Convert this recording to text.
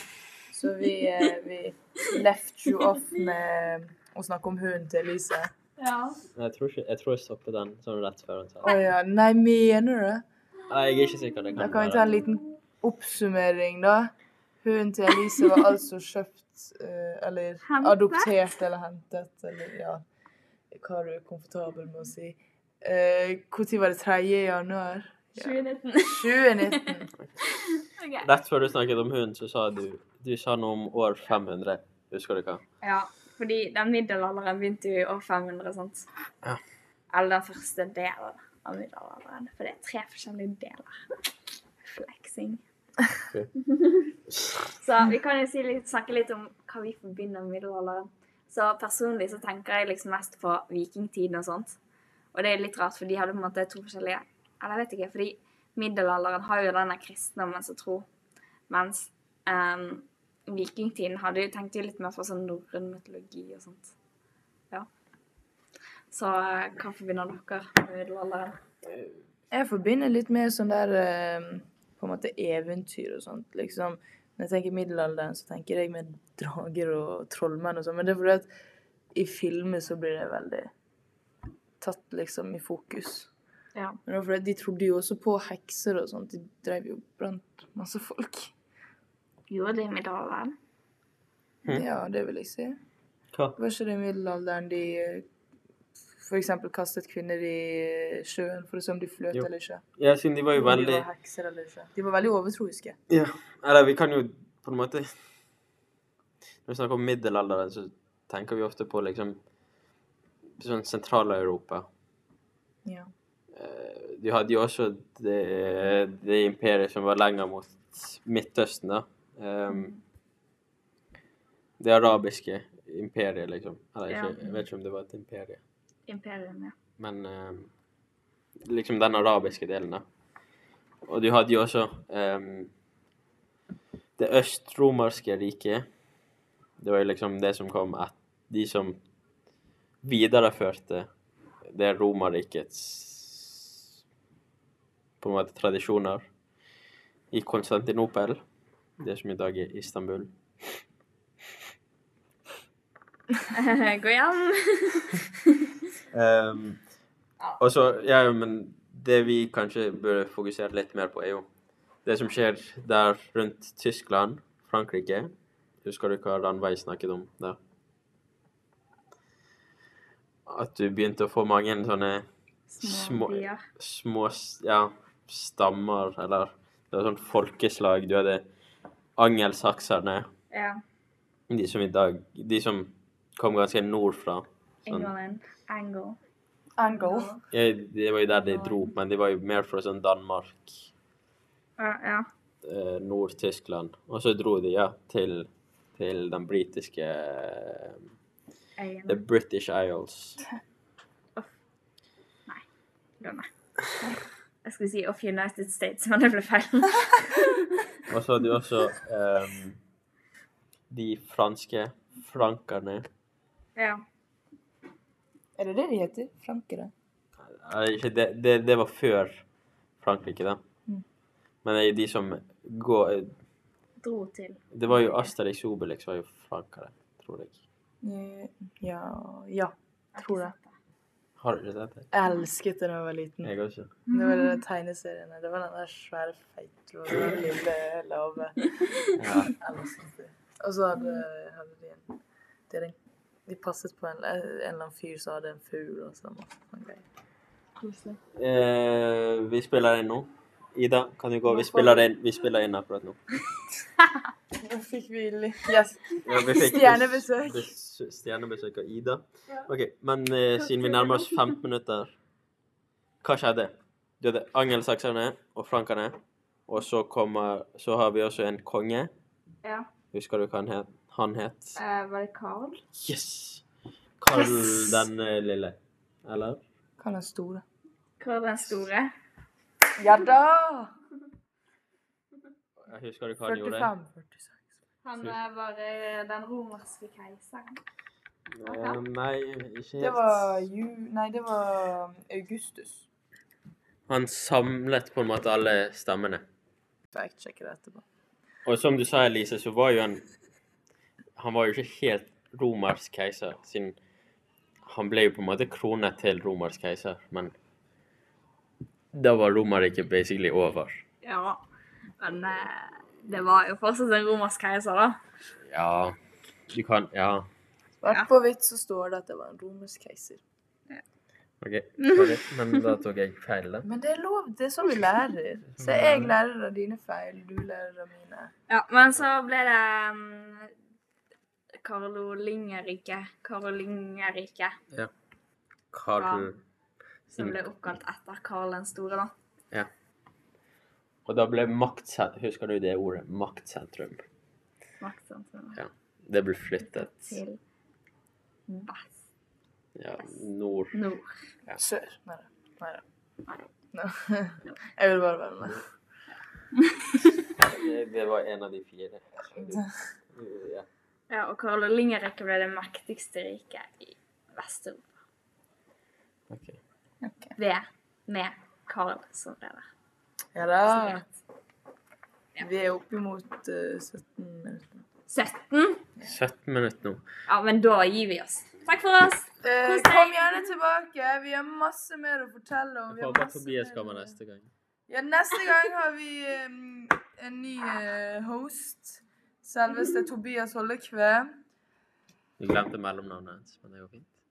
Så vi, eh, vi left you off med å snakke om hunden til Elise. Ja. Jeg tror, ikke, jeg tror jeg stoppet den sånn rett før han sa Å ja. Nei, mener du det? Nei, jeg er ikke sikker. Det Da kan, kan vi ta en liten oppsummering, da. Hunden til Elise var altså kjøpt eh, eller Hentet. adoptert eller hentet, eller ja Hva du er komfortabel med å si. Eh, Når var det? 3. januar 2019. 2019? Ok. Rett før du snakket om hund, så sa du Du sa noe om år 500. Husker du hva? Ja, fordi den middelalderen begynte jo i år 500, sant? Ja. Eller den første delen av middelalderen. For det er tre forskjellige deler. Flexing. Ok. så vi kan jo si litt, snakke litt om hva vi forbinder med middelalderen. Så personlig så tenker jeg liksom mest på vikingtiden og sånt. Og det er litt rart, for de hadde på en måte to forskjellige Eller jeg vet ikke, fordi middelalderen har jo denne kristendommen som tro. Mens ehm, vikingtiden hadde jo tenkt jo litt mer på sånn norrøn mytologi og sånt. Ja. Så eh, hva forbinder dere med middelalderen? Jeg forbinder litt med sånn der eh, på en måte eventyr og sånt. liksom. Når jeg tenker middelalderen, så tenker jeg med drager og trollmenn og sånn. Men det er fordi at i filmer så blir det veldig tatt liksom i fokus. Ja. Men det var fordi de trodde jo også på hekser og sånt. De drev jo og brant masse folk. Gjorde det i middelalderen? Mhm. Ja, det vil jeg si. Hva? Var ikke det i middelalderen de eh, for eksempel kastet kvinner i eh, sjøen for å se om de fløt Jo. eller ikke? Ja, siden de var jo Om de veldig var hekser eller ikke. De var veldig overtroiske. Ja. Eller vi kan jo på en måte Når vi snakker om middelalderen, så tenker vi ofte på liksom sånn Sentral-Europa. Ja. Eh, De hadde jo også det, det imperiet som var lenger mot Midtøsten, da. Ehm, det arabiske imperiet, liksom. Eller ikke, Ja. jeg vet ikke om det var et imperie, Imperium, ja. men ehm, liksom den arabiske delen, da. Og du hadde jo også ehm, det østromerske riket. Det var jo liksom det som kom et, De som videreførte det Romerrikets på en måte tradisjoner i Konstantinopel, det som i dag er Istanbul. Gå hjem! Ehm, og så, ja, men det vi kanskje burde fokusere litt mer på, er jo det som skjer der rundt Tyskland, Frankrike. Husker du hva Ranveig snakket om der? At du begynte å få mange sånne Små- Små byer. små s- ja, stammer, eller det var sånn folkeslag. Du hadde angelsakserne, Ja. de som i dag De som kom ganske nordfra. Sånn. England. Angle. Angle. Ja, det var jo der de dro, men de var jo mer fra sånn Danmark, Ja, ja. eh, Nord-Tyskland. Og så dro de, ja, til, til den britiske eh, The Øyene. British Isles. Glem det. Jeg skulle si Of United States, men det ble feil. Og så hadde du også eh, de franske frankerne. ja. Er det det de heter? Frankere? Nei, ikke det, det, det var før Frankrike, da. Mm. Men det er jo de som går eh, Dro til. Det var jo Asterix Obelix var jo frankere, tror jeg. Eh, Ja, ja. Tror det. Har du ikke sett det? Jeg elsket det da jeg var liten. Jeg også. Det var den tegneserien. Det var den der svære feite og den lille lave. Ja. Jeg elsket det. Og så hadde, hadde de en de, hadde en de passet på en, en eller annen fyr som hadde en fugl og sånn. sånn greier. Eh, vi spiller inn nå. Ida, kan du gå? Vi spiller inn, vi spiller inn akkurat nå. Nå fikk vi litt yes. Ja, vi fikk bes- Stjernebesøk. bes- Stjernebesøk av Ida. Ja. OK, men eh, siden vi nærmer oss 15 minutter Hva skjedde? Du hadde angelsakserne og frankerne, og så kommer Så har vi også en konge. Ja. Husker du hva han het? Han het Eh, var det Carl? Yes! Karl Yes! den eh, lille. Eller? Hva er den store? Carl den store? Ja da! Jeg husker du hva han gjorde? 45. 46. Han eh, var den romerske keiseren. Eh, nei, ikke Det var helt. ju... Nei, det var um, Augustus. Han samlet på en måte alle stemmene. Fact-sjekke det etterpå. Og som du sa, Elise, så var jo han Han var jo ikke helt romersk keiser, siden Han ble jo på en måte kronet til romersk keiser, men da var Romerriket basically over. Ja. Men eh, det var jo fortsatt en romersk keiser, da. Ja, du kan Ja, Svart på hvitt så står det at det var en romersk keiser. OK. sorry, Men da tok jeg feil, da. Men det er lov, det er sånn vi lærer. Så jeg lærer av dine feil, du lærer av mine. Ja, men så ble det mm, Karolingerriket. Karolingerriket. Karl Som ble oppkalt etter Karl den store, da. Og da ble maktsentrum Husker du det ordet? Maktsentrum. Maktsentrum. Det ble flyttet Til vest. ja, nord. Nord. Sør. Nei da. Nei da. Nei. Jeg vil bare være med. Det, det var en av de fire. Ja. Ja, og Karolingerriket ble det mektigste riket i Vest-Europa. ok. Ved, med Karl som leder. Ja da. Som leder. Vi er oppimot eh, 17 minutter. 17? 17 minutter nå. Ja, men da gir vi oss. Takk for oss. Eh, Kos deg. kom gjerne tilbake. Vi har masse mer å fortelle om. Jeg Vi har får bare masse Tobias mer- komme neste gang. Ja, neste gang har vi em, en ny eh, host. Selveste Tobias Hollekve. Vi glemte mellomnavnet hans, men det går fint.